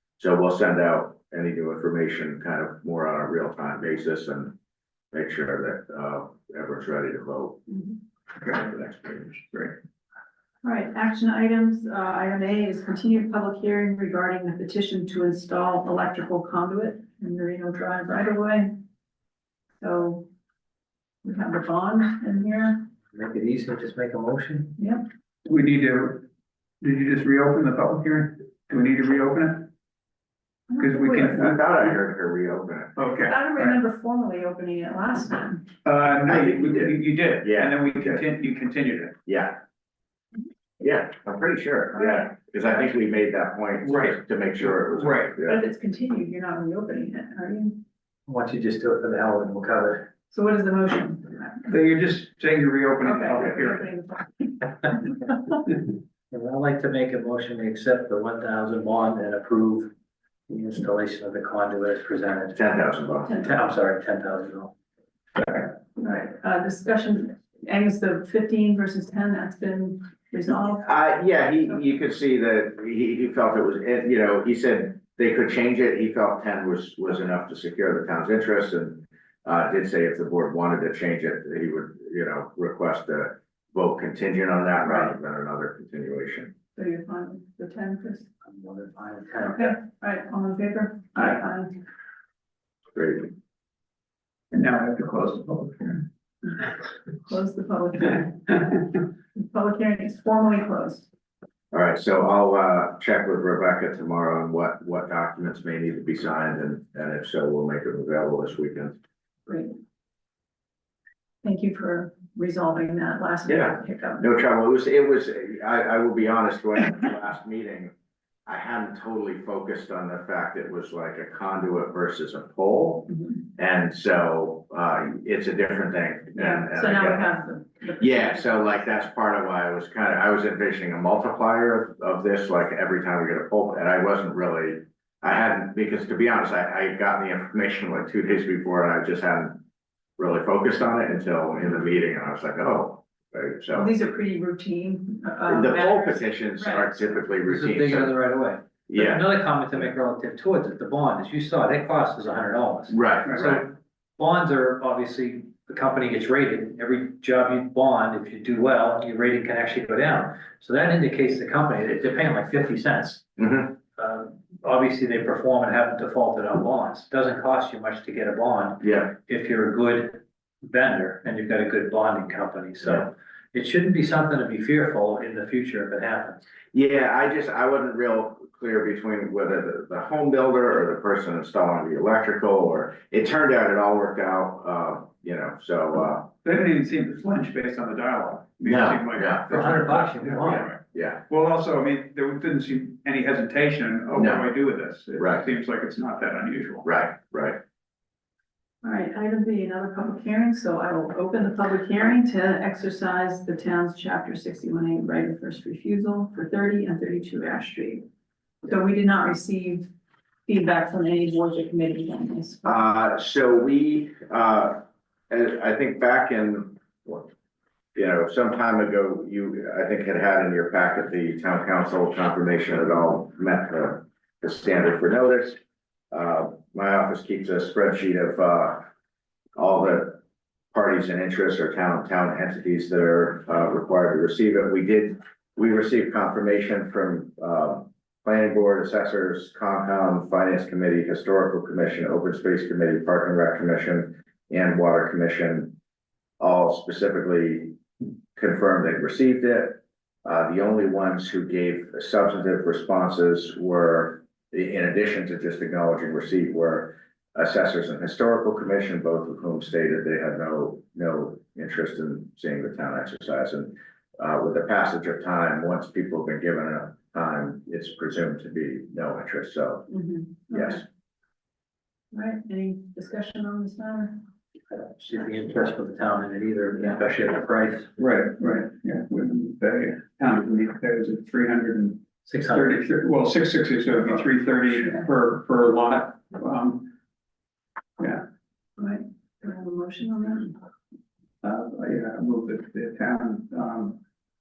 so we'll send out any new information kind of more on a real-time basis and make sure that, uh, everyone's ready to vote Mhm. for the next meeting. Great. All right, action items, uh, item A is continued public hearing regarding the petition to install electrical conduit in Marino Drive right away. So we have the bond in here, Make it easier, just make a motion. yep, We need to, did you just reopen the public hearing? Do we need to reopen it? Because we I can. thought I heard her reopen it. Okay. I don't remember formally opening it last time. Uh, no, I you, think we you did. you did. Yeah. And then we continued, you continued it. Yeah. Yeah, I'm pretty sure, yeah, because I think we made that point. Right. To make sure it was. Right. But Yeah. if it's continued, you're not reopening it, are you? Why don't you just do it for the hell of it, we'll cover So what is the motion? So you're just saying you're reopening the public hearing. Okay. it. And I'd like to make a motion to accept the one thousand bond and approve the installation of the conduit as presented. Ten thousand bucks. Ten- I'm sorry, ten thousand. Oh, All right, uh, discussion, Angus, the fifteen versus ten, that's been resolved. Uh, yeah, he, you could see that he, he felt it was, eh, you know, he said they could change it. He felt ten was, was enough to secure the town's interest and uh, did say if the board wanted to change it, that he would, you know, request a vote contingent on that rather than another continuation. So you're fine with the ten, Chris? I'm wondering if I'm ten. Okay, all right, all in favor? Aye. Great. And now I have to close the public hearing. Aye. Close the public hearing. The Public hearing is formally closed. All right, so I'll, uh, check with Rebecca tomorrow on what, what documents may need to be signed and, and if so, we'll make them available this weekend. Great. Thank you for resolving that last Yeah. hiccup. No trouble. It was, it was, I, I will be honest, when at the last meeting, I hadn't totally focused on the fact it was like a conduit versus a pole. Mhm. And so, uh, it's a different thing. and- Yeah, and so I now get- we have the. the- Yeah, so like that's part of why I was kind of, I was envisioning a multiplier of, of this, like every time we get a pole, and I wasn't really. I hadn't, because to be honest, I, I had gotten the information like two days before and I just hadn't really focused on it until in the meeting and I was like, oh. right, so. Well, These are pretty routine. uh, The poll matters. petitions are Right. typically This is routine, digging in so, the right away. yeah, Another comment to make relative towards it, the bond, as you saw, that cost is hundred dollars. right, right, So bonds are obviously, the company gets rated, every job you bond, if you do well, your rating can actually go down. So that indicates the company, they- they're paying like fifty cents. mhm, Uh, obviously, they perform and haven't defaulted on bonds. Doesn't cost you much to get a bond yeah, if you're a good vendor and you've got a good bonding company, so. It shouldn't be something to be fearful in the future if it happens. yeah, I just, I wasn't real clear between whether the, the home builder or the person installing the electrical, or. It turned out it all worked out, uh, you know, so, uh, They didn't even seem to flinch based on the dialogue. It No, seemed like- yeah. For a hundred bucks, you can want it. uh, yeah, Well, also, I mean, there didn't seem any hesitation, oh, what do No. I do with this? It Right. Seems like it's not that unusual. right, right. All right, item B, another public hearing, so I will open the public hearing to exercise the town's chapter sixty-one A right of first refusal for thirty and thirty-two Ash Street. So we did not receive feedback from any boards or committees on this. Uh, so we, uh, and I think back in, what, you know, some time ago, you, I think had had in your packet the town council confirmation it all met the, the standard for notice. Uh, my office keeps a spreadsheet of, uh, all the parties and interests or town, town entities that are, uh, required to receive it. We did, we received confirmation from, uh, planning board, assessors, Concom, finance committee, historical commission, open space committee, park and rec commission, and water commission. All specifically confirmed they received it. Uh, the only ones who gave substantive responses were, in addition to just acknowledging receipt, were assessors and historical commission, both of whom stated they had no, no interest in seeing the town exercise. And, uh, with the passage of time, once people have been given a time, it's um, presumed to be no interest, so Mhm, okay. Mm-hmm. yes. All right, any discussion on this matter? I don't See the interest for the town in it either, especially at the price, Right, right, yeah, wouldn't the town would need to pay, was it three hundred and six hundred. thirty, well, six sixty, so it'd be three thirty per, per lot. Um, All right, do I have a motion on that? uh, yeah, I moved it to the town, um,